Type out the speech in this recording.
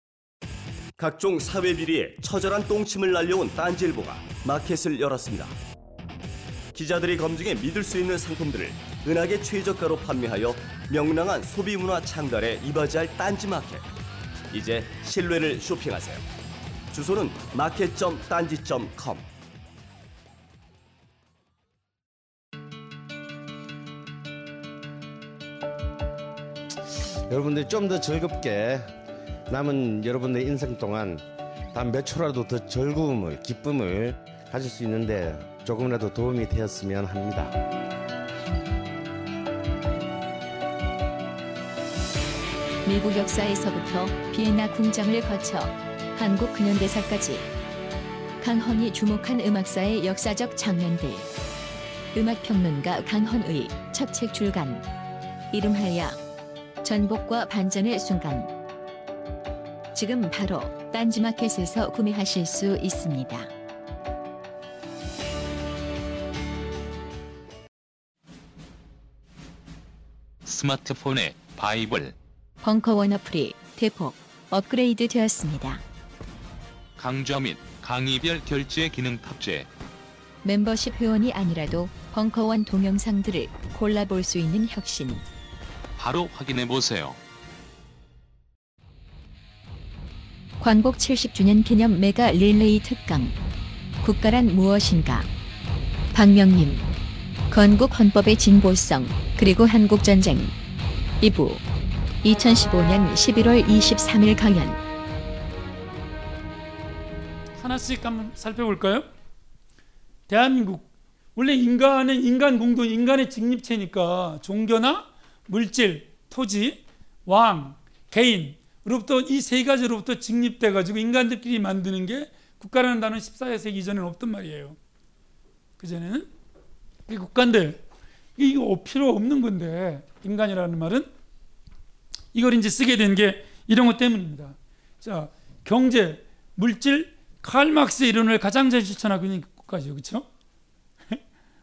각종 사회 비리에 처절한 똥침을 날려온 딴지일보가 마켓을 열었습니다. 기자들이 검증해 믿을 수 있는 상품들을 은하계 최저가로 판매하여 명랑한 소비 문화 창달에 이바지할 딴지 마켓. 이제 신뢰를 쇼핑하세요. 주소는 마켓.딴지.com. 여러분들이 좀더 즐겁게 남은 여러분의 인생 동안 단 몇 초라도 더 즐거움을 기쁨을 가질 수 있는데 조금이라도 도움이 되었으면 합니다. 미국 역사에서부터 비엔나 궁정을 거쳐 한국 근현대사까지 강헌이 주목한 음악사의 역사적 장면들 음악평론가 강헌의 첫 책 출간 이름하여 전복과 반전의 순간 지금 바로 딴지마켓에서 구매하실 수 있습니다. 스마트폰에 바이블, 벙커원 어플이 대폭 업그레이드 되었습니다. 강좌 및 강의별 결제 기능 탑재. 멤버십 회원이 아니라도 벙커원 동영상들을 골라볼 수 있는 혁신. 바로 확인해 보세요. 광복 70주년 기념 메가 릴레이 특강. 국가란 무엇인가? 박명님. 건국 헌법의 진보성, 그리고 한국 전쟁. 2부. 2015년 11월 23일 강연. 하나씩 한번 살펴볼까요? 대한민국 원래 인간은 인간 공동 인간의 직립체니까 종교나 물질, 토지, 왕, 개인으로부터 이 세 가지로부터 직립돼 가지고 인간들끼리 만드는 게 국가라는 단어는 14세기 이전에는 없던 말이에요. 그 전에는 이 국가인데 이거 필요 없는 건데 인간이라는 말은 이걸 이제 쓰게 된 게 이런 것 때문입니다. 자 경제, 물질, 칼 막스의 이론을 가장 잘 실천하고 있는 국가죠, 그렇죠?